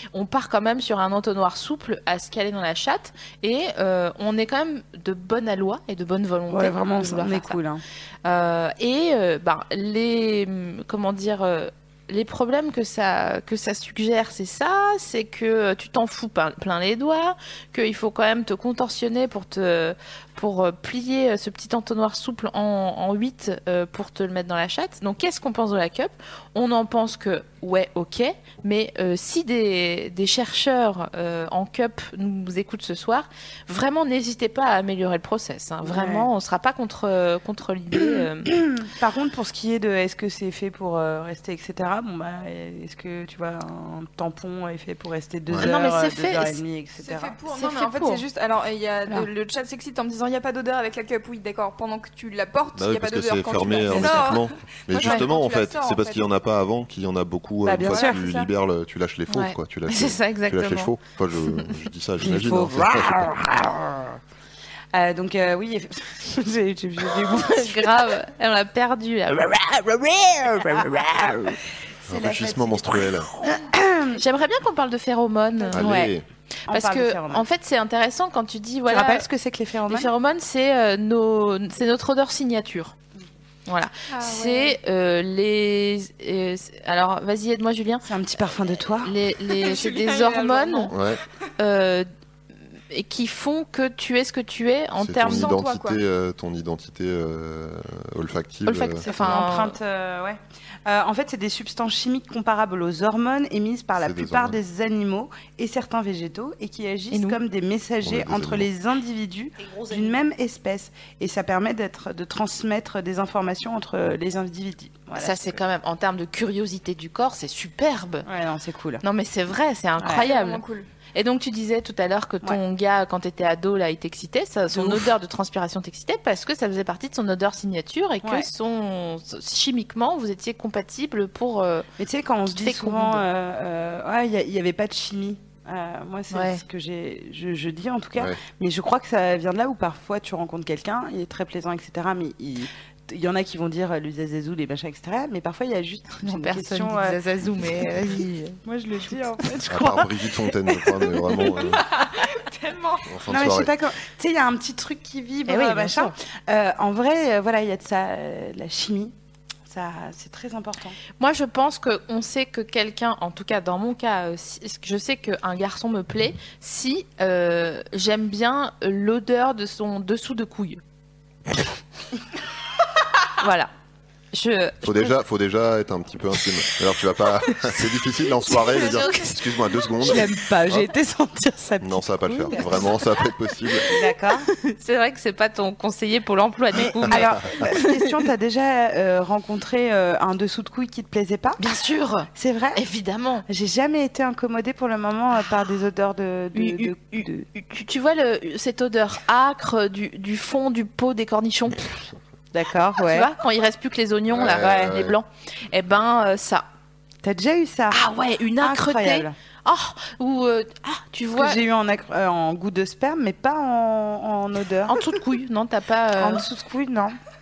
On part quand même sur un entonnoir souple à se caler dans la chatte et euh, on est quand même de bonne aloi et de bonne volonté. Ouais, vraiment, de on hein. vouloir est faire ça. cool. hein. Euh, et euh, ben, les hum, comment dire euh, les problèmes que ça, que ça suggère, c'est ça, c'est que tu t'en fous plein, plein les doigts, qu'il faut quand même te contorsionner pour, te, pour euh, plier euh, ce petit entonnoir souple en, en 8 euh, pour te le mettre dans la chatte. Donc qu'est-ce qu'on pense de la cup On en pense que, ouais, ok, mais euh, si des, des chercheurs euh, en cup nous écoutent ce soir, vraiment n'hésitez pas à améliorer le process. hein. Vraiment, on ne sera pas contre, contre l'idée. euh, Par contre, pour ce qui est de est-ce que c'est fait pour euh, rester, etc., bon, bah, est-ce que tu vois, un tampon est fait pour rester deux Ouais. Non, heures, mais c'est euh, deux fait, heures et c'est- demie, C'est etc. fait pour. C'est Non, mais fait en fait, pour. c'est juste. Alors, il y a Voilà. le, le chat sexiste en me disant il n'y a pas d'odeur avec la cup. Oui, d'accord. Pendant que tu la portes, il Bah n'y oui, a pas parce que d'odeur c'est quand tu fermé la sors. hermétiquement. Mais Moi, je justement, réponds, en tu la fait, sors, c'est en parce fait. qu'il y en a pas avant qu'il y en a beaucoup. Bah, euh, une bien fois sûr, que c'est tu ça. libères, le- tu lâches les fauves, Ouais. quoi. Tu lâches, C'est ça, tu lâches les exactement. chevaux. Enfin, je, je dis ça, j'imagine. faut hein, c'est- je sais pas. Ah, Euh, donc, euh, oui, eff- j'ai j'ai- j'ai des goûts. Grave, Et on l'a perdu. là. Un enrichissement menstruel. J'aimerais bien qu'on parle de phéromones. Allez, Ouais. On Parce parle de que, phéromones. en fait, c'est intéressant quand tu dis Tu voilà. rappelles ce que c'est que les phéromones Les phéromones, c'est euh, nos- c'est notre odeur signature. Voilà. Ah, ouais. c'est euh, les. euh, c'est- alors, vas-y, aide-moi, Julien. C'est un petit parfum de toi Les, les- c'est Julien, il des est à jour, hormones non. ouais. euh, et qui font que tu es ce que tu es en c'est termes ton sans toi, identité, euh, ton identité euh, olfactive. olfactifs. euh, Enfin, L'empreinte, euh, ouais. Euh, en fait, c'est des substances chimiques comparables aux hormones émises par la C'est des plupart hormones. des animaux et certains végétaux et qui Et agissent nous comme des On est messagers des entre animaux. les individus d'une même espèce. Et ça permet d'être, de transmettre des informations entre les individus. Voilà. ça, c'est quand même, en termes de curiosité du corps, c'est superbe. Ouais, non, c'est cool. Non, mais c'est vrai, c'est C'est incroyable. vraiment cool. Et donc tu disais tout à l'heure que ton gars, quand t'étais ado, là, il t'excitait, ça- son De ouf. odeur de transpiration t'excitait parce que ça faisait partie de son odeur signature et que Ouais. son chimiquement vous étiez compatibles pour. euh, Mais tu sais, quand on se Tu te dit fais courir. souvent, euh, euh, Ouais, il n'y avait pas de chimie. Euh, moi, c'est Ouais. ce que j'ai, je, je dis en tout cas. Ouais. Mais je crois que ça vient de là où parfois tu rencontres quelqu'un, il est très plaisant, etc. Mais il, il y en a qui vont dire euh, Zazou, les machins, etc. Mais parfois, il y a juste Non, une personne question. dit euh, Zazazou, mais euh, vas-y. moi, je le dis en fait, je à crois. part Brigitte Fontaine, je crois, mais vraiment. euh, Tellement. en fin Non, de mais je sais soirée. pas quand. Tu sais, il y a un petit truc qui vibre, Eh oui, euh, bien machin. Euh, en vrai, euh, voilà, il y a de ça, euh, la chimie. Ça, c'est très important. Moi, je pense que on sait que quelqu'un, en tout cas dans mon cas, euh, si- je sais qu'un garçon me plaît si euh, j'aime bien l'odeur de son dessous de couille. voilà. Je, Faut déjà, faut déjà être un petit peu intime. Alors tu vas pas, c'est difficile en soirée de dire, excuse-moi deux secondes. Je Mmh. l'aime pas, j'ai j'ai été sentir ça. Non, ça va pas le faire. Vraiment, ça va pas être possible. D'accord. C'est vrai que c'est pas ton conseiller pour l'emploi du coup. mais- Alors, euh, question, t'as déjà euh, rencontré euh, un dessous de couille qui te plaisait pas Bien sûr, C'est vrai évidemment. J'ai jamais été incommodée pour le moment euh, par des odeurs de. de- U- de- u- u- de- Tu, tu vois le, cette odeur âcre du, du fond du pot des cornichons, D'accord, tu ouais. vois, quand il reste plus que les oignons là, Ouais, ouais, les ouais. blancs. Eh ben euh, ça. T'as déjà eu ça Ah ouais, une âcreté. Incroyable. Oh, ou euh, ah, tu Que vois J'ai eu en, acre- euh, en goût de sperme, mais pas en, en odeur. en dessous de couille. Non, t'as pas. euh, En dessous de couille, non.